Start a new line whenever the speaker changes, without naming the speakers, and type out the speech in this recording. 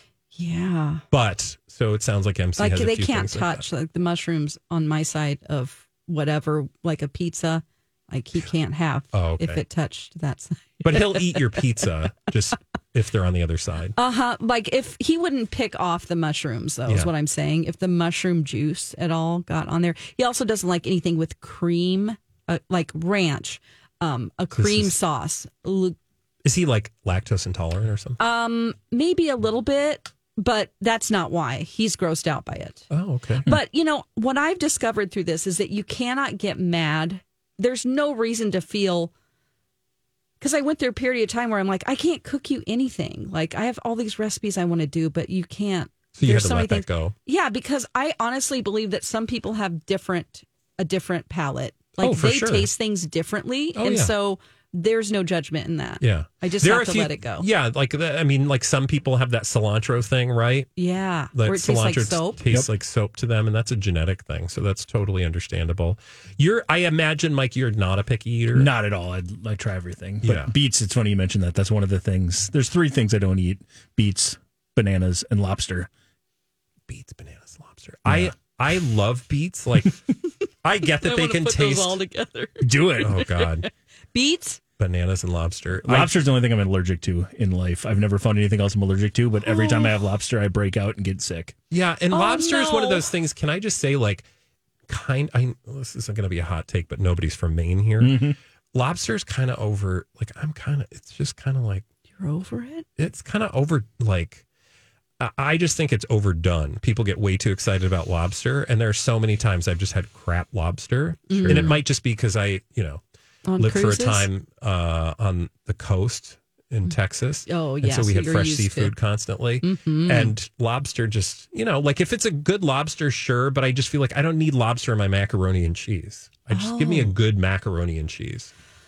yeah.
But so it sounds like MC
like
has a
they
few
can't
things like that.
touch like, the mushrooms on my side of whatever, like a pizza. Like he can't have
Oh, okay.
if it touched that side.
But he'll eat your pizza just if they're on the other side.
Uh huh. Like if he wouldn't pick off the mushrooms, though, is
Yeah.
what I'm saying. If the mushroom juice at all got on there, he also doesn't like anything with cream, uh, like ranch, um, a cream
is-
sauce, l- um,
Is he like lactose intolerant or
Uh,
something?
maybe a little bit, but that's not why he's grossed out by it.
oh, okay.
But you know what I've discovered through this is that you cannot get mad. There's no reason to feel because I went through a period of time where I'm like, I can't cook you anything. Like I have all these recipes I want to do, but you can't.
So you had
There's
to
so many
let that
things-
go.
Yeah, because I honestly believe that some people have different a different palate. Like
Oh, for
they
sure.
taste things differently,
Oh,
and
yeah.
so there's no judgment in that.
Yeah.
I just
There are
have
a
to
few-
let it go.
Yeah. Like, the, I mean, like some people have that cilantro thing, right?
Yeah,
That
where it tastes like
cilantro t-
soap.
tastes like soap to them, and that's a genetic thing. So that's totally understandable. You're, I imagine, Mike, you're not a picky eater.
Not at all. I, I try everything. But
Yeah.
beets, it's funny you mentioned that. That's one of the things. There's three things I don't eat beets, bananas, and lobster.
Beets, bananas, lobster. I, I love beets. Like, I get that they can taste.
together.
Do it.
oh God,
Beets.
bananas and lobster. Like,
Lobster's the only thing I'm allergic to in life. I've never found anything else I'm allergic to, but every time I have lobster, I break out and get sick.
Yeah, and
Oh,
lobster is one of
no.
those things. Can I just say, like, kind? I this isn't going to be a hot take, but nobody's from Maine here.
Mm.
Lobster's kind of over. Like, I'm kind of. It's just kind of like
You're over it.
it's kind of over. Like, I, I just think it's overdone. People get way too excited about lobster, and there are so many times I've just had crap lobster, and it might just be because I, you know,
Mm-hmm. On
lived for
cruises?
a time uh, on the coast in Texas.
Oh,
And
yeah,
so we
so
had
you're
fresh
used to- Mm-hmm.
seafood constantly, and lobster. Just you know, like if it's a good lobster, sure. But I just feel like I don't need lobster in my macaroni and cheese. I just give me
Oh.
a good macaroni and cheese.